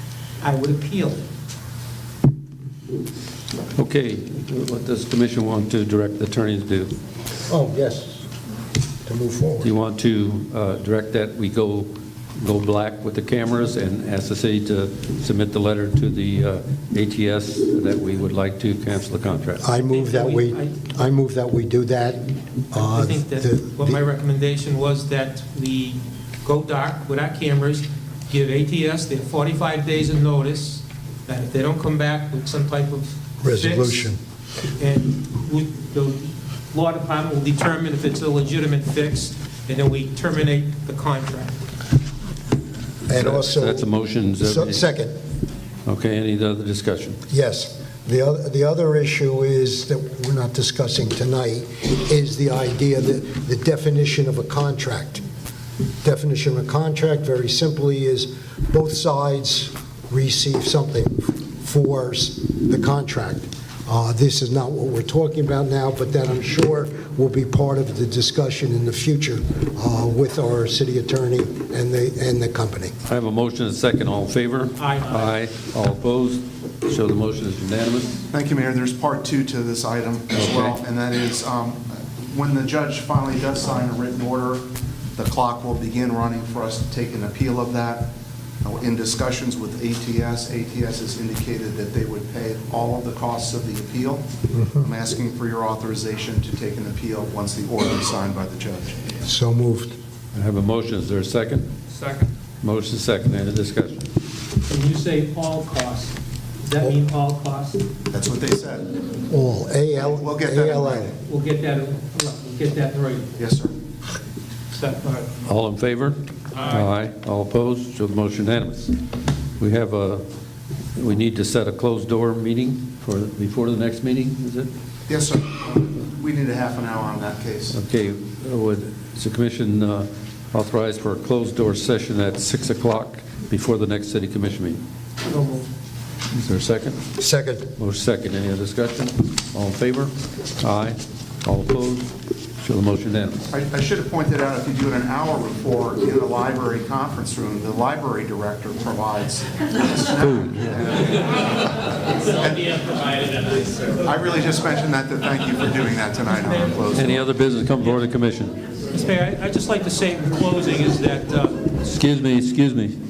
I would appeal it. Okay, what does the commission want to direct the attorneys to do? Oh, yes, to move Do forward. you want to uh, direct that we go, go black with the cameras and ask the city to submit the letter to the uh, ATS that we would like to cancel the contract? I move that we, I move that we do that. Uh, I think that the- what my recommendation was that we go dark with our cameras, give ATS their 45 days of notice, that if they don't come back with some type of fix, Resolution. And we- the law department will determine if it's a legitimate fix, and then we terminate the contract. And So also. That's a motion. is So- that- Second, Okay, any other discussion? yes. The other, the other issue is that we're not discussing tonight is the idea that the definition of a contract. Definition of a contract, very simply, is both sides receive something for s- the contract. Uh, This is not what we're talking about now, but that I'm sure will be part of the discussion in the future uh, with our city attorney and the, and the company. I have a motion and a second. All in favor? Aye. Aye. All opposed? So the motion is unanimous. Thank you, Mayor. There's part two to this item as well, Okay. and that is, um, when the judge finally does sign a written order, the clock will begin running for us to take an appeal of that. Uh, In discussions with ATS, ATS has indicated that they would pay all of the costs of the appeal. I'm asking for your authorization to take an appeal once the order is signed by the judge. So moved. I have a motion. Is there a second? Second. Motion second. Any discussion? When you say all costs, does that mean all costs? That's what they said. All, A-L, We'll get that in A-L-A. writing. We'll get that, we'll get that right. Yes, sir. Second. All in favor? Aye. All opposed? So the motion unanimous. We have a, we need to set a closed door meeting for, before the next meeting, is it? Yes, sir. We need a half an hour on that case. Okay, would, is the commission uh, authorized for a closed door session at 6 o'clock before the next city commission meeting? So moved. Is there a second? Second. Motion second. Any other discussion? All in favor? Aye. All opposed? So the motion unanimous. I I should have pointed out, if you do an hour report in the library conference room, the library director provides food. I really just mentioned that, to thank you for doing that tonight on our closing. Any other business come before the commission? Mr. Mayor, I- I'd just like to say in closing is that uh, Excuse me, excuse me.